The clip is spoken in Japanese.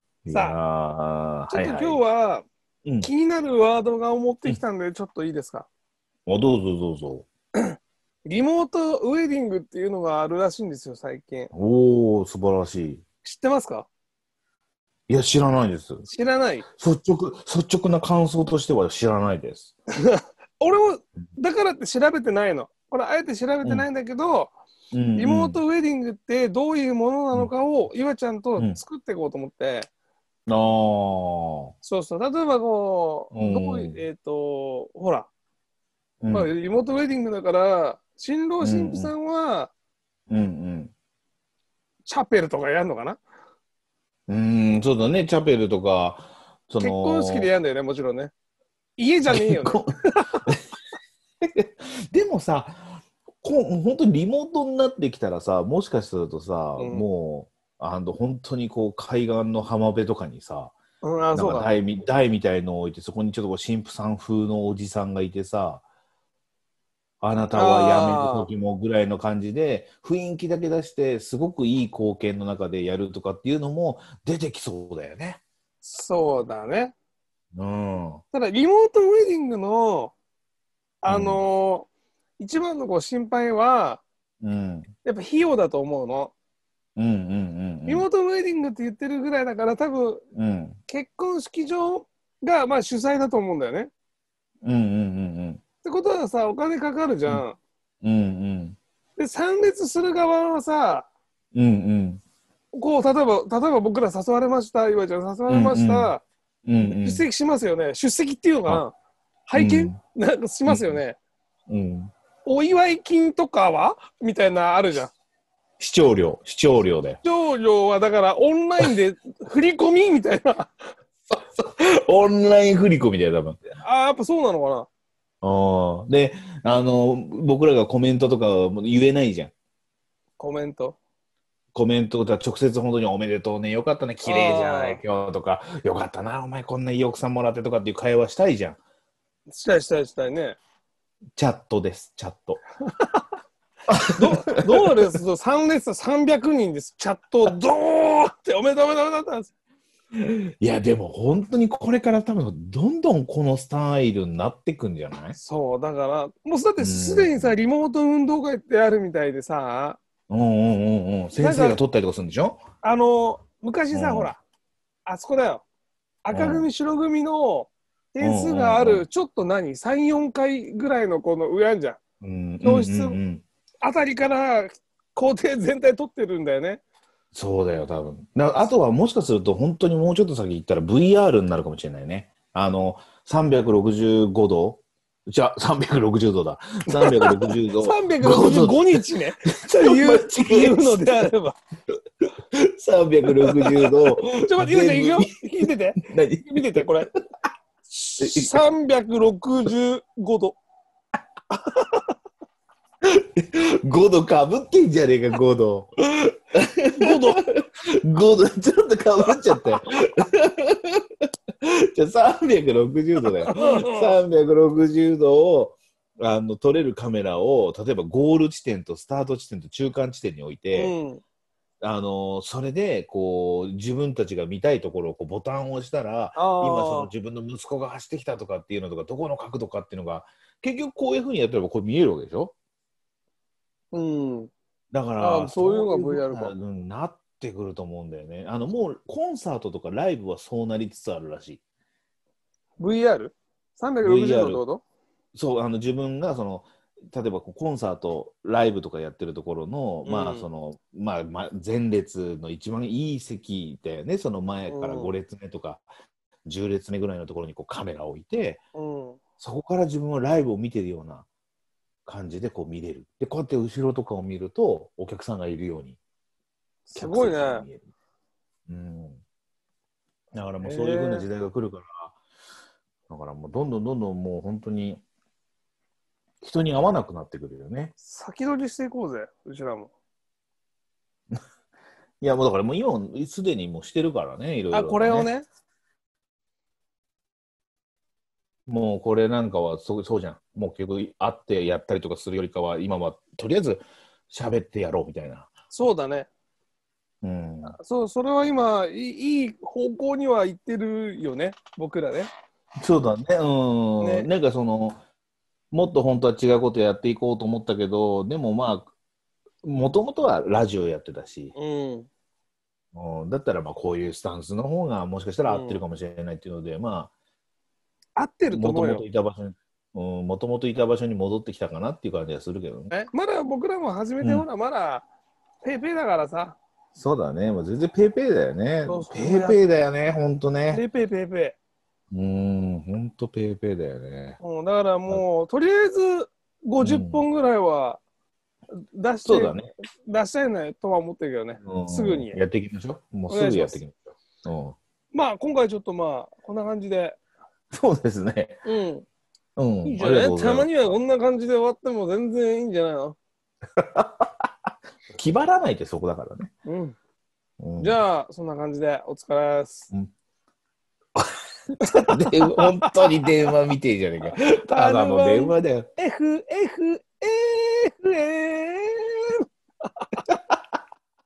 うさちょっと今日いは、いうん気になるワードが思ってきたんで、ちょっといいですか。おどうぞどうぞ。リモートウェディングっていうのがあるらしいんですよ、最近。おお素晴らしい。知ってますかいや、知らないです。知らない。率直、率直な感想としては知らないです。俺も、だからって調べてないの。これ、あえて調べてないんだけど、うんリモートウェディングってどういうものなのかを、ゆわちゃんとうん作っていこうと思って。あそうそう。例えばこう、うんどこにえっ、と、ほら、あ。うんまあ、リモートウェディングだから、新郎新婦さんは、うんチャペルとかやるのかな、うん。うん、そうだね。チャペルとか、その結婚式でやるんだよね、もちろんね。家じゃねえよ ね結。婚 でもさこ本当にリモートになってきたらさもしかするとさ、うんもうあの本当にこう海岸の浜辺とかにさうん、なあ、んそうかだ。台み台みたいのを置いてそこにちょっとこう神父さん風のおじさんがいてさあなたはやめる時もぐらいの感じで雰囲気だけ出してすごくいい光景の中でやるとかっていうのも出てきそうだよね。そうだね。うん、ただ、リモートウェディングの、あのー一番のこう心配は、うん、やっぱ費用だと思うの。うん、うん、うんリモートウェディングって言ってるぐらいだから、多分、うん、結婚式場が、まあ、主催だと思うんだよね。っうんうんうんてことはさ、お金かかるじゃんうんうんで参列する側はさうんうんこう例えば例えば僕ら誘われました岩井ちゃん誘われました、うんうん出席しますよね出席っていうのかな拝見、なんかしますよね、うんお祝い金とかはみたいなあるじゃん視聴料視聴料で上場はだからオンラインで振り込みみたいな オンライン振り込みだよ多分あーやっぱそうなのかなあーであの僕らがコメントとかはもう言えないじゃんコメントコメントとか直接本当に「おめでとうねよかったね綺麗じゃない今日」とか「よかったなお前こんないい奥さんもらって」とかっていう会話したいじゃんしたいしたいしたいねチャットですチャットどどうです3列300人ですチャットをドーっておめでとうおめでとうおめでとうなんですいやでも本当にこれから多分どんどんこのスタイルになってくんじゃないそうだからもうだってすでにさ、リモート運動会ってあるみたいでさうんうんうんうん先生が取ったりとかするんでしょあの昔さ、うんほらあそこだよ赤う組白組の点数があうんうんうるちょっと何34回ぐらいのこの上あんじゃんうん教室うんうんうんあたりから校庭全体取ってるんだよねそうだよ多分なあとはもしかすると本当にもうちょっと先行ったら VR になるかもしれないねあの365度じゃあ360度だ360度 365日 ねといういうのであれば360度ちょっと待ってゆうちゃんいくよ聞いてて何見ててこれ365度 5度かぶってんじゃねえか5度5度5度ちょっとかぶっちゃったよじゃあ360度だよ360度をあの撮れるカメラを例えばゴール地点とスタート地点と中間地点に置いて、うんあのそれでこう自分たちが見たいところをこうボタンを押したらあー今その自分の息子が走ってきたとかっていうのとかどこの角度かっていうのが結局こういうふうにやってればこれ見えるわけでしょうん、だかあーらそういうのがそういうふ VR かうになってくると思うんだよねあのもうコンサートとかライブはそうなりつつあるらしい VR?360 度ってことそうあの自分がその例えばこうコンサートライブとかやってるところの、うんまあそのまあ、まあ、前列の一番いい席だよねその前からうん5列目とか10列目ぐらいのところにこうカメラを置いてうん、そこから自分はライブを見てるような感じでこう見れるでこうやって後ろとかを見るとお客さんがいるようにすごいね。客席が見えるうん、だからもうそういうふうな時代が来るから、だからもうどんどんどんどんもう本当に人に合わなくなってくるよね。先取りしていこうぜ、うちらも。いやもうだからもう今すでにもうしてるからねいろいろ、あ、これを。ね。もうこれなんかはそうそうじゃん。もう結局会ってやったりとかするよりかは、今はとりあえず喋ってやろうみたいな。そうだね。うん。そう、それは今、いいい方向には行ってるよね、僕らね。そうだね。うん。ねなんかその、もっと本当は違うことやっていこうと思ったけど、でもまあ、もともとはラジオやってたし、うん。うん、だったらまあこういうスタンスの方がもしかしたら合ってるかもしれないっていうので、ま合ってあ、ると思もとうもよと。いた場所に、うん、もともといた場所に戻ってきたかなっていう感じはするけどね。えまだ僕らも始めて、うんほら、まだ、ペイペイだからさ。そうだね。もう全然ペーペーだよねそう。そうペーペーだよね、ほんとねペ。イペイペイペうん、ほんとペーペーだよねイ。。うん、だからもう、とりあえず50本ぐらいは出して、そうだね。出したいなとは思ってるけどね。うんすぐにやっていきましょう。もうお願すいしまぐやっすていきましょまあ、今回ちょっとまあ、こんな感じで。う。うん、そうですね。うん。うん。いいんじゃないありがとうござたいまますにはこんな感じで終わっても全然いいんじゃないの気張らないってそこだからね。うん。うんじゃあ、そんな感じでお疲れです。で本当に電話見てえじゃねえか。ただの電話だよ。 F, F, F, F.